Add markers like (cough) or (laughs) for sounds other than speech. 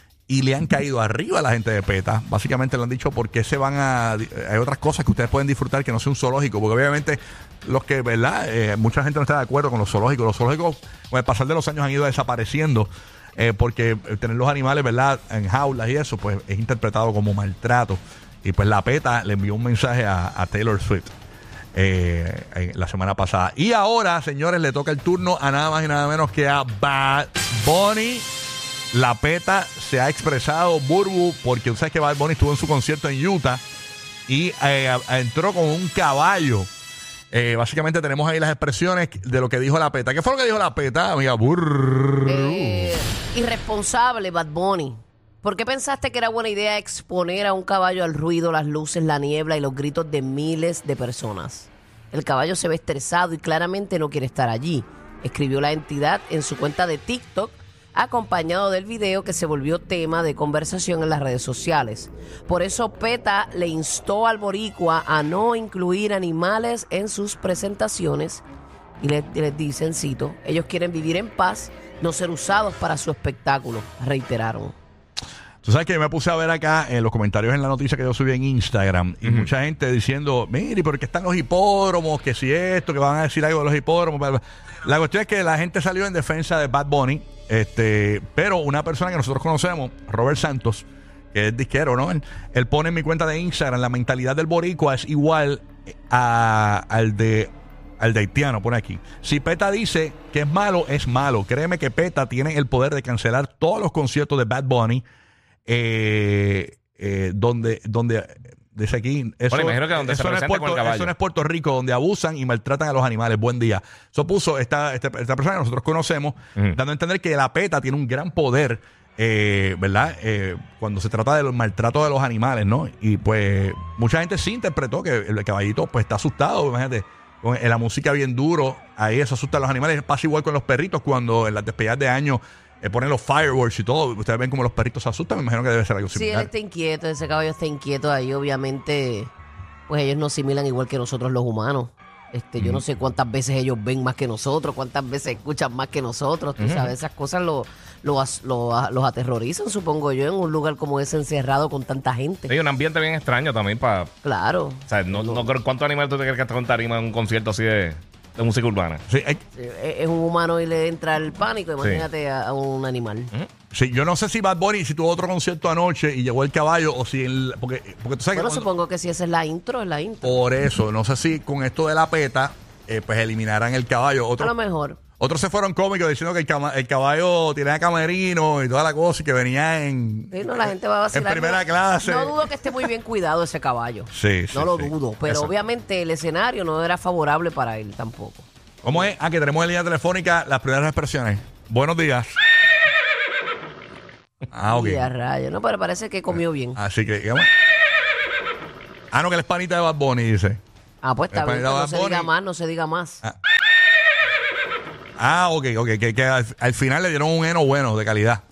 y le han caído arriba a la gente de PETA. Básicamente le han dicho por qué se van a... Hay otras cosas que ustedes pueden disfrutar que no sea un zoológico, porque obviamente los que, ¿verdad? Eh, mucha gente no está de acuerdo con los zoológicos. Los zoológicos, con el pasar de los años, han ido desapareciendo. Eh, porque eh, tener los animales, ¿verdad? En jaulas y eso, pues es interpretado como maltrato. Y pues la PETA le envió un mensaje a, Taylor Swift eh, la semana pasada. Y ahora, señores, le toca el turno a nada más y nada menos que a Bad Bunny. La PETA se ha expresado, Burbu, porque usted que Bad Bunny estuvo en su concierto en Utah y entró con un caballo. Básicamente tenemos ahí las expresiones de lo que dijo la PETA. ¿Qué fue lo que dijo la PETA, amiga? Burru. Eh, irresponsable, Bad Bunny. ¿Por qué pensaste que era buena idea exponer a un caballo al ruido, las luces, la niebla y los gritos de miles de personas? El caballo se ve estresado y claramente no quiere estar allí, escribió la entidad en su cuenta de TikTok, acompañado del video que se volvió tema de conversación en las redes sociales. Por eso PETA le instó al boricua a no incluir animales en sus presentaciones y les, les dicen, cito, ellos quieren vivir en paz, no ser usados para su espectáculo, reiteraron. Tú sabes que yo me puse a ver acá en los comentarios en la noticia que yo subí en Instagram y mucha gente diciendo, mire, ¿por qué están los hipódromos? Que si esto, que van a decir algo de los hipódromos. bla, bla". La cuestión es que la gente salió en defensa de Bad Bunny, este, pero una persona que nosotros conocemos, Robert Santos, que es disquero, ¿no? Él, él pone en mi cuenta de Instagram, la mentalidad del boricua es igual a- al de al de haitiano, pone aquí. Si PETA dice que es malo, es malo. Créeme que PETA tiene el poder de cancelar todos los conciertos de Bad Bunny eh, eh, donde, donde dice aquí, eso, Bueno, imagino que donde se eso no es con Puerto, el caballo. eso no es Puerto Rico, donde abusan y maltratan a los animales. Buen día. Eso puso esta, esta, esta persona que nosotros conocemos, dando a entender que la PETA tiene un gran poder, eh, ¿verdad? Eh, cuando se trata del maltrato de los animales, ¿no? Y pues mucha gente sí interpretó que el caballito pues está asustado, imagínate. Con la música bien duro, ahí eso asusta a los animales. Pasa igual con los perritos cuando en las despedidas de año eh, ponen los fireworks y todo. Ustedes ven como los perritos se asustan, me imagino que debe ser algo Si él similar. está inquieto, ese caballo está inquieto ahí, obviamente, pues ellos no asimilan igual que nosotros los humanos. Este, Yo no sé cuántas veces ellos ven más que nosotros, cuántas veces escuchan más que nosotros. Tú sabes, esas cosas lo, lo los aterrorizan, supongo yo, en un lugar como ese encerrado con tanta gente. Hay un ambiente bien extraño también para. Claro. O sea, no, no creo cuántos animales tú te crees que está con tarima en un concierto así de, de música urbana. Sí, hay- Sí, Es un humano y le entra el pánico, imagínate a, a un animal. sí, yo no sé si Bad Bunny, si tuvo otro concierto anoche y llegó el caballo o si el, porque, porque tú sabes Bueno, que cuando- supongo que si esa es la intro, es la intro. por eso, no sé si con esto de la PETA, eh, pues eliminarán el caballo. A lo mejor. Otros se fueron cómicos diciendo que el, cama- el caballo tenía camerino y toda la cosa y que venía en, Sí, no, la gente va a en primera clase. No dudo que esté muy bien cuidado ese caballo. (laughs) Sí, sí, No lo sí. dudo, pero obviamente el escenario no era favorable para él tampoco. ¿Cómo es? Ah, que tenemos en línea telefónica las primeras expresiones. Buenos días. Ah, ok. Y a rayos. No, pero parece que comió bien. Así que, digamos. Ah, no, que la espanita de Bad Bunny dice. Ah, pues está bien. panita No se diga más, no se diga más. Ah. Ah, ok, ok. Que, que al, al final le dieron un heno bueno, de calidad.